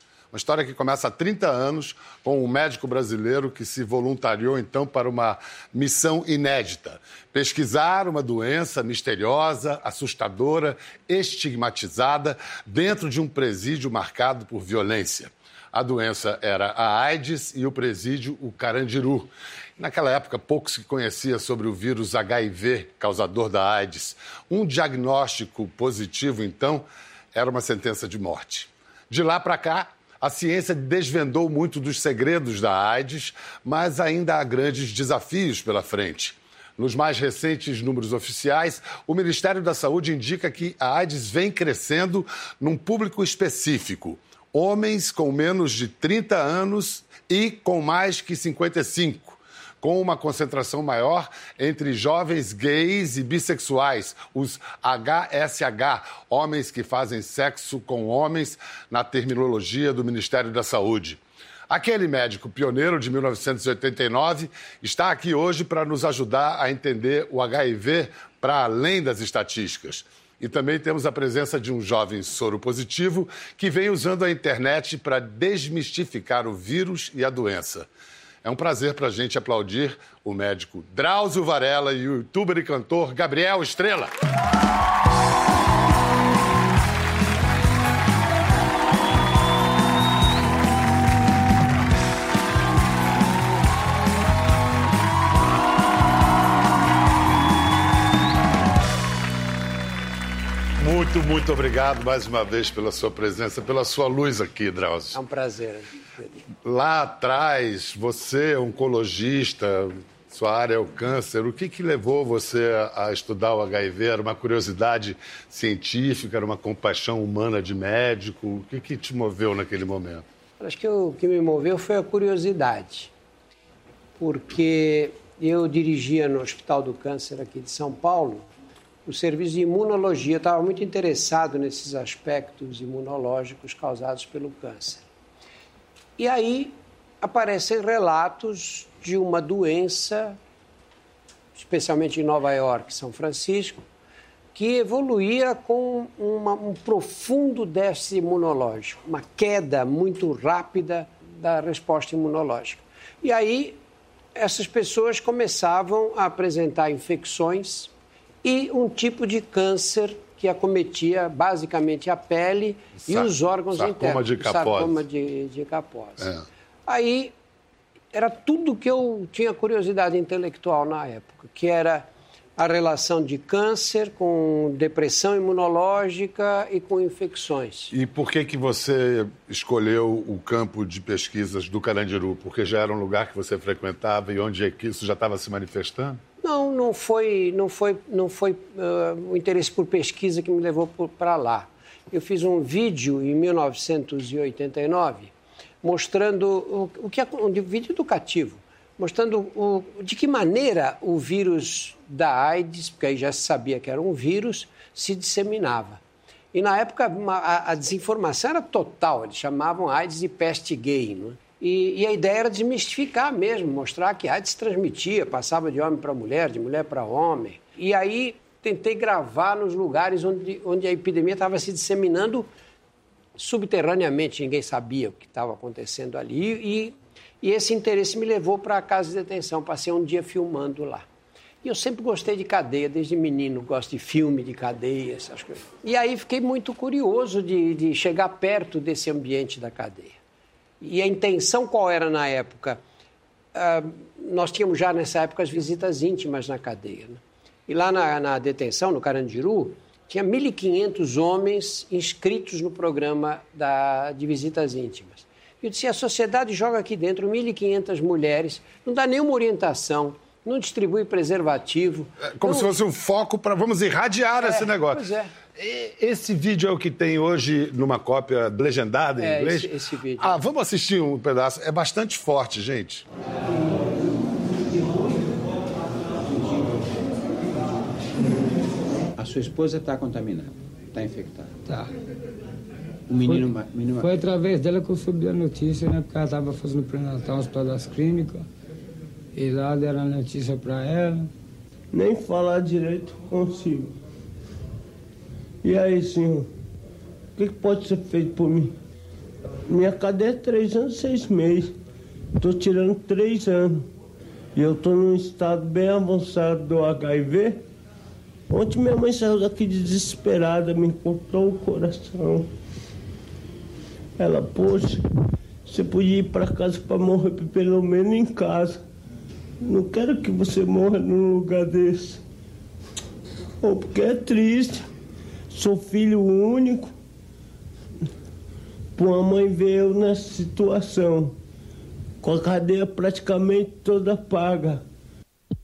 Uma história que começa há 30 anos com um médico brasileiro que se voluntariou então para uma missão inédita: pesquisar uma doença misteriosa, assustadora, estigmatizada dentro de um presídio marcado por violência. A doença era a AIDS e o presídio o Carandiru. Naquela época, pouco se conhecia sobre o vírus HIV, causador da AIDS. Um diagnóstico positivo, então, era uma sentença de morte. De lá para cá, a ciência desvendou muito dos segredos da AIDS, mas ainda há grandes desafios pela frente. Nos mais recentes números oficiais, o Ministério da Saúde indica que a AIDS vem crescendo num público específico: homens com menos de 30 anos e com mais que 55 com uma concentração maior entre jovens gays e bissexuais, os HSH, homens que fazem sexo com homens, na terminologia do Ministério da Saúde. Aquele médico pioneiro de 1989 está aqui hoje para nos ajudar a entender o HIV para além das estatísticas. E também temos a presença de um jovem soro positivo que vem usando a internet para desmistificar o vírus e a doença. É um prazer para a gente aplaudir o médico Drauzio Varela e o youtuber e cantor Gabriel Estrela. Muito, obrigado mais uma vez pela sua presença, pela sua luz aqui, Drauzio. É um prazer. Lá atrás, você oncologista, sua área é o câncer. O que, que levou você a, estudar o HIV? Era uma curiosidade científica, era uma compaixão humana de médico? O que, que te moveu naquele momento? Acho que o que me moveu foi a curiosidade, porque eu dirigia no Hospital do Câncer aqui de São Paulo o serviço de imunologia. Estava muito interessado nesses aspectos imunológicos causados pelo câncer. E aí aparecem relatos de uma doença, especialmente em Nova York, São Francisco, que evoluía com uma, um profundo déficit imunológico, uma queda muito rápida da resposta imunológica. E aí essas pessoas começavam a apresentar infecções e um tipo de câncer que acometia basicamente a pele e os órgãos sarcoma internos. De capose. Sarcoma de, de capose. É. Aí era tudo que eu tinha curiosidade intelectual na época, que era a relação de câncer com depressão imunológica e com infecções. E por que que você escolheu o campo de pesquisas do Carandiru? Porque já era um lugar que você frequentava e onde é isso já estava se manifestando? Não, não foi, não foi, não foi uh, o interesse por pesquisa que me levou para lá. Eu fiz um vídeo em 1989 mostrando o, o que é um vídeo educativo, mostrando o, de que maneira o vírus da AIDS, porque aí já se sabia que era um vírus, se disseminava. E na época a, a desinformação era total, eles chamavam AIDS de peste gay. Não é? E, e, a ideia era desmistificar mesmo, mostrar que a AIDS transmitia, passava de homem para mulher, de mulher para homem. E aí tentei gravar nos lugares onde, onde a epidemia estava se disseminando subterraneamente, ninguém sabia o que estava acontecendo ali. E, e esse interesse me levou para a casa de detenção, passei um dia filmando lá. E eu sempre gostei de cadeia, desde menino, gosto de filme de cadeia, essas coisas. E aí fiquei muito curioso de, de chegar perto desse ambiente da cadeia. E a intenção qual era na época? Uh, nós tínhamos já nessa época as visitas íntimas na cadeia. Né? E lá na, na, detenção, no Carandiru, tinha 1.500 homens inscritos no programa da, de visitas íntimas. Eu disse, a sociedade joga aqui dentro 1.500 mulheres, não dá nenhuma orientação, não distribui preservativo. É, como não... se fosse um foco para, vamos irradiar é, esse negócio. Pois é. Esse vídeo é o que tem hoje numa cópia legendada em é, inglês? Esse, esse vídeo. Ah, vamos assistir um pedaço. É bastante forte, gente. A sua esposa está contaminada, está infectada. Tá. O menino, foi, menino... Foi através dela que eu soube a notícia, né? Porque ela estava fazendo pré-natal no Hospital das Clínicas. E lá deram a notícia para ela. Nem falar direito consigo. E aí, senhor? O que, que pode ser feito por mim? Minha cadeia é três anos, seis meses. Estou tirando três anos. E eu estou num estado bem avançado do HIV. Ontem minha mãe saiu daqui desesperada, me cortou o coração. Ela, poxa, você podia ir para casa para morrer pelo menos em casa. Não quero que você morra num lugar desse. Ou porque é triste. Sou filho único. Uma mãe veio nessa situação, com a cadeia praticamente toda paga.